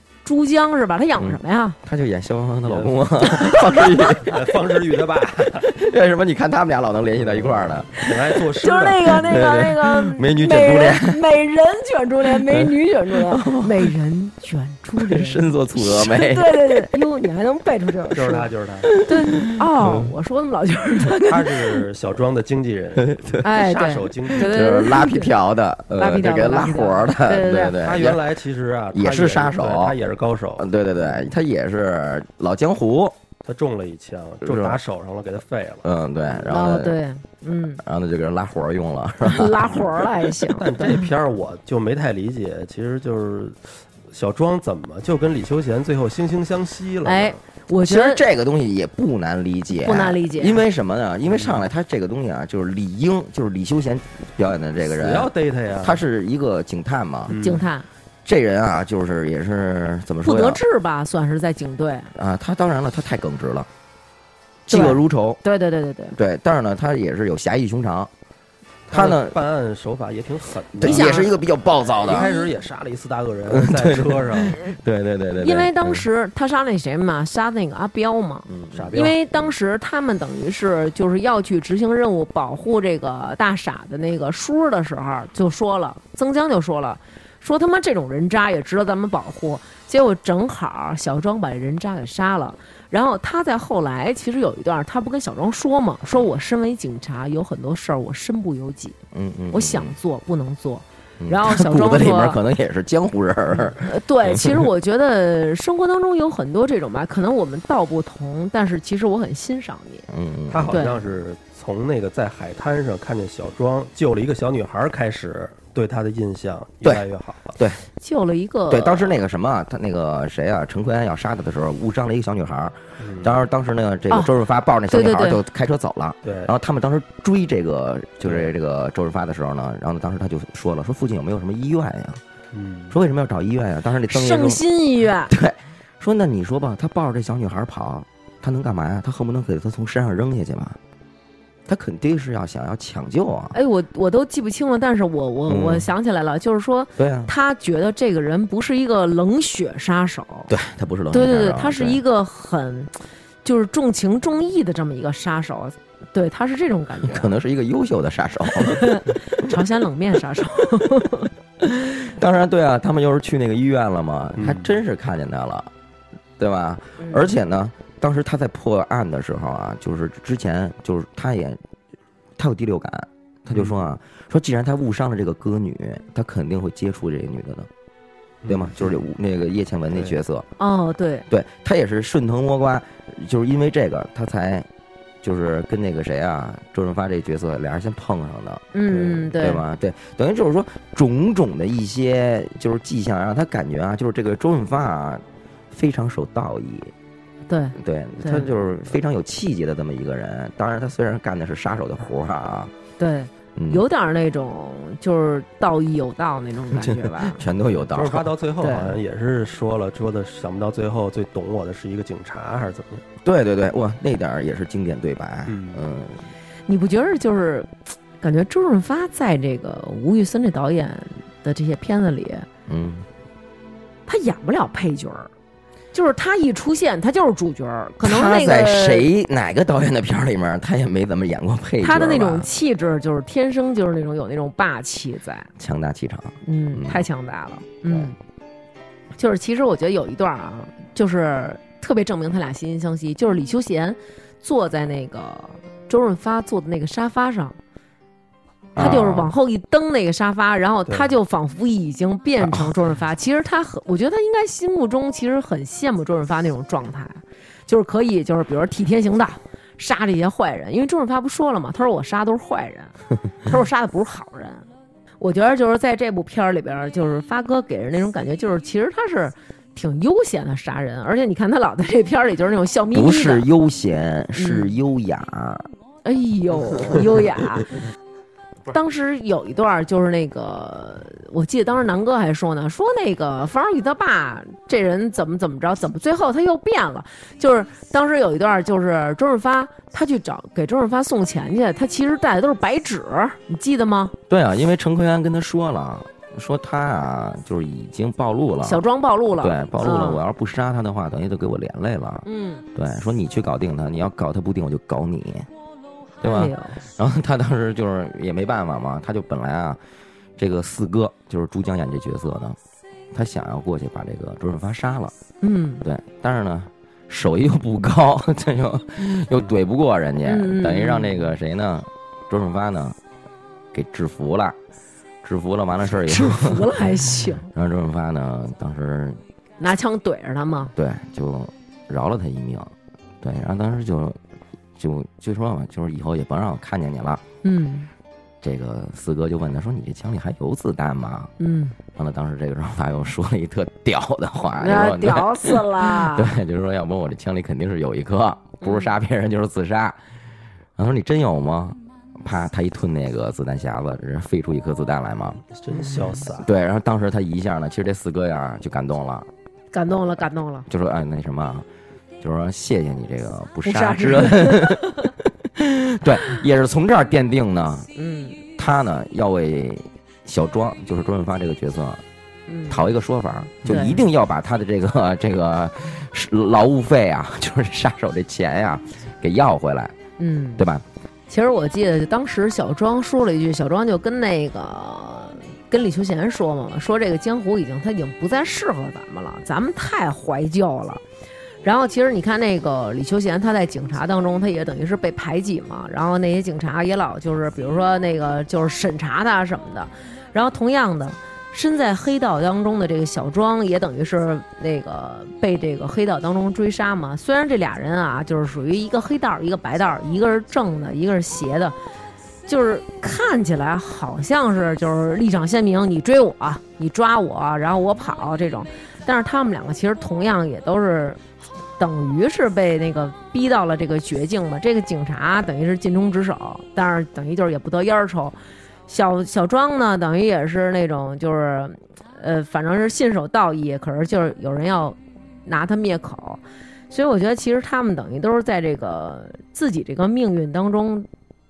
珠江是吧？他演过什么呀？他就演消防员的老公啊， 方世玉。呃方世玉他爸 为什么你看他们俩老能联系到一块儿呢？ 本来作诗就是的，那 个那个那个美女卷美珠帘嗯人美人卷珠帘，美女卷珠帘，美人卷珠 帘。深作蹙峨对眉。对对，哟，你还能背出这首诗？嗯就是 他，就是他，对哦，嗯我说怎么老就是他？他是小庄的经纪人， 嗯哎，杀对手经纪对人。就对是对，拉皮条的， 拉呃，皮这条的个拉拉皮条活儿的，对对对对他原来其实啊，也他是杀手对他也是高手，嗯对对对，他也是老江湖，他中了一枪，是就打手上了，给他废了。嗯，对，然后哦呢，对， 嗯，然后呢就给人拉活儿用了，拉活儿了还 行，但这片儿我就没太理解，其实就是小庄怎么就跟李修贤最后惺惺相惜了呢？哎，我其觉实得这个东西也不难理解，不难理解因为什么呢？因为上来他这个东西啊，就是李英，就是李修贤表演的这个死要人，逮他呀！他是一个警探嘛。嗯警探这人啊，就是也是怎么不说得呀？志吧，算是在警队。啊，他当然了，他太耿直了，对嫉恶如仇。对对对对对，对，但是呢，他也是有侠义胸肠，他他的呢办案手法也挺狠的，对，你想也是一个比较暴躁一的。嗯开始也杀了一四大恶人，在车上 对对对对对因为当时他杀那谁嘛，杀那个阿彪嘛。嗯傻彪，因为当时他们等于是就是要去执行任务，保护这个大傻的那个叔儿的时候，就说了，曾江就说了，说他妈这种人渣也值得咱们保护。结果正好小庄把人渣给杀了，然后他在后来其实有一段，他不跟小庄说嘛，说我身为警察，有很多事儿我身不由己，嗯嗯，我想做不能做。嗯然后小骨庄子里面说可嗯能也是江湖人儿，呃，对，其实我觉得生活当中有很多这种吧，可能我们道不同，但是其实我很欣赏你。嗯，他好像是从那个在海滩上看见小庄救了一个小女孩开始，对他的印象越来越好了。救了一个对，当时那个什么啊，他那个谁啊，陈奎安要杀他的时候，误伤了一个小女孩儿。嗯当时当时呢，这个哦周润发抱着那小女孩对儿对就开车走了。对然，后他们当时追这个，就是这个周润发的时候呢，然后呢，当时他就说了，说附近有没有什么医院呀？嗯，说为什么要找医院呀？当时那曾爷圣说心医院，对，说那你说吧，他抱着这小女孩跑，他能干嘛呀？他恨不能给她从山上扔下去吧？他肯定是要想要抢救啊，哎，我我都记不清了，但是我我、嗯我想起来了，就是说对啊，他觉得这个人不是一个冷血杀手，对他嗯不是冷啊对血对杀对手他是一个很就是重情重义的这么一个杀手，对，他是这种感 可觉，能是一个优秀的杀手。朝鲜冷面杀手， 当然，对啊，他们又是去那个医院了嘛，嗯还真是看见他了，对吧？而且呢，当时他在破案的时候啊，就是之前就是他也他有第六感，他就说啊，说既然他误伤了这个歌女，他肯定会接触这个女的的，嗯对吗？就是这吴那个叶倩文那角色，哦，对，对他也是顺藤摸瓜，就是因为这个他才。就是跟那个谁啊，周润发这角色，俩人先碰上的，嗯，对吧？对，等于就是说种种的一些就是迹象，让他感觉啊，就是这个周润发啊，非常守道义，对，对对他就是非常有气节的这么一个人。当然，他虽然干的是杀手的活儿啊，对，嗯，。有点儿那种就是道义有道那种感觉吧 全都有道周。润发到最后好对像也是说了，说的想不到最后最懂我的是一个警察还是怎么样？对对对，哇，那点儿也是经典对白，嗯嗯，你不觉得就是感觉周润发在这个吴宇森这导演的这些片子里，嗯他演不了配角儿，就是他一出现，他就是主角儿。可能他那在个谁哪个导演的片儿里面，他也没怎么演过配角吧，他的那种气质，就是天生就是那种有那种霸气在，强大气场，嗯，嗯太强大了，嗯。就是其实我觉得有一段啊，就是特别证明他俩惺惺相惜，就是李修贤坐在那个周润发坐的那个沙发上。他就是往后一蹬那个沙发，然后他就仿佛已经变成周润发。其实他很，我觉得他应该心目中其实很羡慕周润发那种状态，就是可以，就是比如说替天行道，杀这些坏人。因为周润发不说了嘛，他说我杀都是坏人，他说我杀的不是好人。我觉得就是在这部片儿里边儿，就是发哥给人那种感觉，就是其实他是挺悠闲的杀人，而且你看他老在这片儿里就是那种笑眯眯的，不是悠嗯闲，是优雅。哎呦，优雅。啊当时有一段儿就是那个，我记得当时南哥还说呢，说那个方世玉他爸这人怎么怎么着，怎么最后他又变了。就是当时有一段儿就是周润发他去找给周润发送钱去，他其实带的都是白纸，你记得吗？对啊，因为陈奎安跟他说了，说他啊，就是已经暴露了，小庄暴露了，啊对，暴露了。啊我要是不杀他的话，等于就给我连累了。嗯，对，说你去搞定他，你要搞他不定，我就搞你，对吧？哎呦，然后他当时就是也没办法嘛，他就本来啊，这个四哥就是朱江演这角色呢，他想要过去把这个周润发杀了， 嗯，对，但是呢，手艺又不高， 这又又怼不过人家，嗯嗯等于让嗯那个谁呢，周润发呢给制服了，制服了完了事儿以后制，服了还行， 然后周润发呢当时拿枪怼着他嘛，对就饶了他一命，对，然后当时就就就说嘛，就是以后也甭让我看见你了。嗯这个四哥就问他说：“你这枪里还有子弹吗嗯，？”完了，当时这个时候他又说了一特屌的话，就那说 对屌死了，哎对，就是说要不我这枪里肯定是有一颗，不是杀别人就是自杀。然后你真有吗？啪，他一吞那个子弹匣子，这飞出一颗子弹来嘛。真潇洒。对，然后当时他一下呢，其实这四哥呀就感动了，感动了，感动了，就说：“哎，那什么啊，就是说谢谢你这个不不杀杀之之恩。” 对，也是从这儿奠定呢，嗯他呢要为小庄，就是周润发这个角色嗯，讨一个说法，就对一定要把他的这个 这个是劳务费啊， 就是杀手这钱呀、给要回来，嗯，对吧？其实我记得当时小庄说了一句，小庄就跟那个跟李秋贤说嘛，说这个江湖已经他已经不再适合咱们了，咱们太怀旧了。然后其实你看那个李秋贤，他在警察当中，他也等于是被排挤嘛。然后那些警察也老就是，比如说那个就是审查他什么的。然后同样的，身在黑道当中的这个小庄也等于是那个被这个黑道当中追杀嘛。虽然这俩人啊，就是属于一个黑道，一个白道，一个是正的，一个是邪的，就是看起来好像是就是立场鲜明，你追我，你抓我，然后我跑这种。但是他们两个其实同样也都是。等于是被那个逼到了这个绝境嘛，这个警察等于是尽忠职守，但是等于就是也不得烟儿抽，小小庄呢，等于也是那种就是，呃，反正是信守道义，可是就是有人要拿他灭口，所以我觉得其实他们等于都是在这个自己这个命运当中，